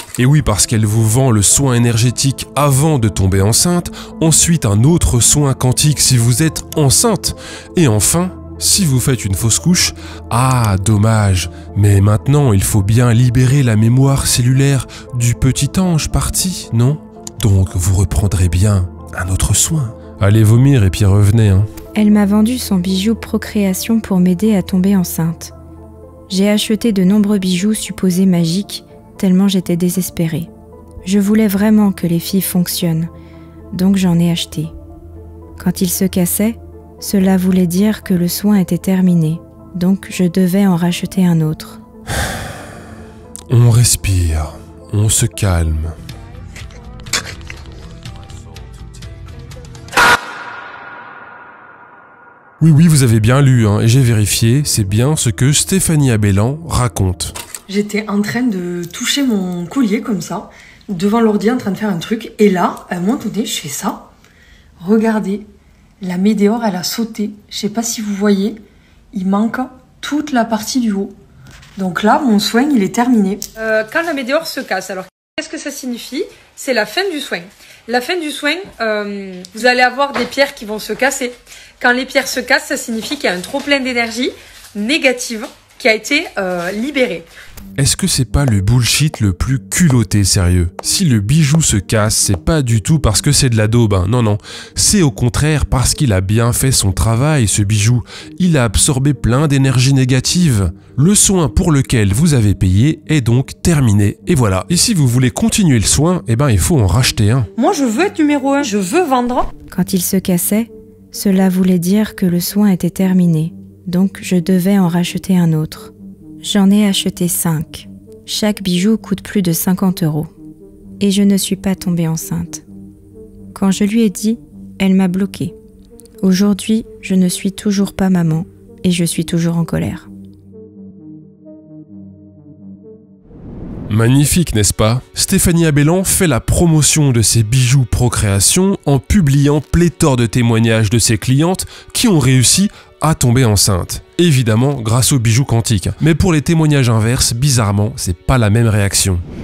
Et oui, parce qu'elle vous vend le soin énergétique avant de tomber enceinte, ensuite un autre soin quantique si vous êtes enceinte, et enfin Si vous faites une fausse couche, ah dommage, mais maintenant il faut bien libérer la mémoire cellulaire du petit ange parti, non? Donc vous reprendrez bien un autre soin. Allez vomir et puis revenez, hein. Elle m'a vendu son bijou Procréation pour m'aider à tomber enceinte. J'ai acheté de nombreux bijoux supposés magiques, tellement j'étais désespérée. Je voulais vraiment que les filles fonctionnent, donc j'en ai acheté. Quand ils se cassaient, cela voulait dire que le soin était terminé, donc je devais en racheter un autre. On respire, on se calme. Oui, oui, vous avez bien lu, hein, et j'ai vérifié, c'est bien ce que Stéphanie Abellan raconte. J'étais en train de toucher mon collier comme ça, devant l'ordi en train de faire un truc, et là, à un moment donné, je fais ça. Regardez, la météore, elle a sauté. Je sais pas si vous voyez, il manque toute la partie du haut. Donc là, mon soin, il est terminé. Euh, quand la météore se casse, alors qu'est-ce que ça signifie? C'est la fin du soin. La fin du soin, euh, vous allez avoir des pierres qui vont se casser. Quand les pierres se cassent, ça signifie qu'il y a un trop plein d'énergie négative qui a été euh, libéré. Est-ce que c'est pas le bullshit le plus culotté sérieux? Si le bijou se casse, c'est pas du tout parce que c'est de la daube, hein. non non, c'est au contraire parce qu'il a bien fait son travail ce bijou. Il a absorbé plein d'énergie négative. Le soin pour lequel vous avez payé est donc terminé. Et voilà. Et si vous voulez continuer le soin, eh ben il faut en racheter un. Moi, je veux être numéro un, je veux vendre. Quand il se cassait, cela voulait dire que le soin était terminé, donc je devais en racheter un autre. J'en ai acheté 5. Chaque bijou coûte plus de 50 euros. Et je ne suis pas tombée enceinte. Quand je lui ai dit, elle m'a bloquée. Aujourd'hui, je ne suis toujours pas maman et je suis toujours en colère. Magnifique, n'est-ce pas? Stéphanie Abellan fait la promotion de ses bijoux procréation en publiant pléthore de témoignages de ses clientes qui ont réussi à tomber enceinte. Évidemment grâce aux bijoux quantiques. Mais pour les témoignages inverses, bizarrement, c'est pas la même réaction.